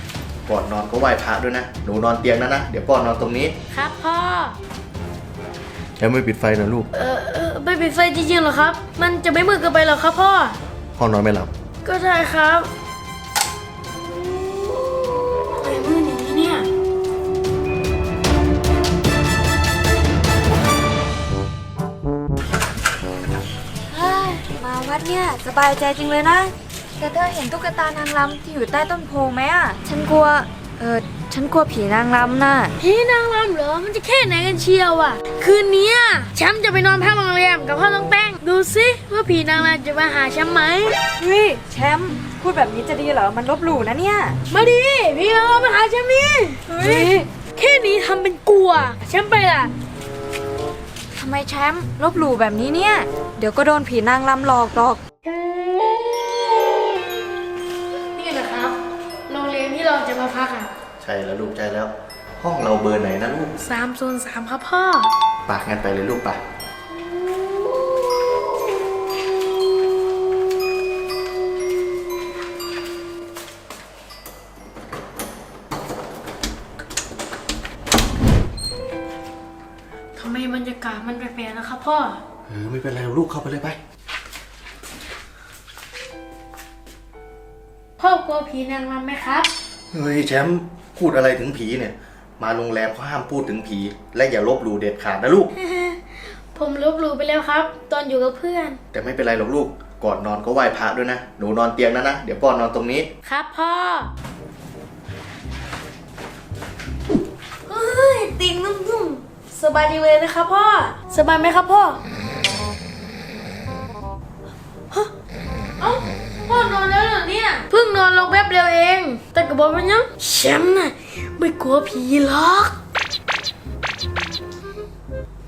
ก่อนนอนก็ไหว้พระด้วยนะ หนูนอนเตียงนะนะ เดี๋ยวพ่อนอนตรงนี้ครับพ่อ แล้วไม่ปิดไฟนะลูก เออเออไม่ปิดไฟจริงๆเหรอครับ มันจะไม่มืดเกินไปหรอครับพ่อ พ่อนอนไม่หลับ ก็ใช่ครับ วัดเนี่ยสบายใจจริงเลยนะ แต่เธอเห็นตุ๊กตานางรำที่อยู่ใต้ต้นโพไหมอะ ฉันกลัว เออฉันกลัวผีนางรำน่ะ ผีนางรำเหรอ มันจะแค่ไหนกันเชียวอะ คืนนี้อะแชมป์จะไปนอนพักโรงแรมกับพ่อต้องแป้ง ดูสิว่าผีนางรำจะมาหาแชมป์ไหมเฮ้ยแชมป์พูดแบบนี้จะดีเหรอ มันลบหลู่นะเนี่ย มาดิพี่นางรำมาหาแชมป์นี่เฮ้ยแค่นี้ทำเป็นกลัวแชมป์ไปล่ะทำไมแชมป์ลบหลู่แบบนี้เนี่ย เดี๋ยวก็โดนผีนางรำหลอกหรอก นี่นะครับ โรงเรียนที่เราจะมาพักอะใช่แล้วลูกใจแล้ว ห้องเราเบอร์ไหนนะลูกสามโซนสามครับพ่อ ปากงั้นไปเลยลูกปะ พ่อ เออไม่เป็นไรหรอกลูกเข้าไปเลยไป พ่อกลัวผีนางรำไหมครับ เฮ้ยแชมป์พูดอะไรถึงผีเนี่ย มาโรงแรมเขาห้ามพูดถึงผี และอย่าลบหลู่เด็ดขาดนะลูก ผมลบหลู่ไปแล้วครับ ตอนอยู่กับเพื่อน แต่ไม่เป็นไรหรอกลูก ก่อนนอนก็ไหว้พระด้วยนะ หนูนอนเตียงนะนะ เดี๋ยวพ่อนอนตรงนี้ ครับพ่อเฮ้ยติงนุ่ม สบายดีเลยนะครับพ่อ สบายไหมครับพ่อฮะเอ้าพ่อนอนแล้วเหรอเนี่ย เพิ่งนอนลงแป๊บเดียวเอง แต่กระบอกมันยังแชมป์น่ะไม่กลัวผีหรอก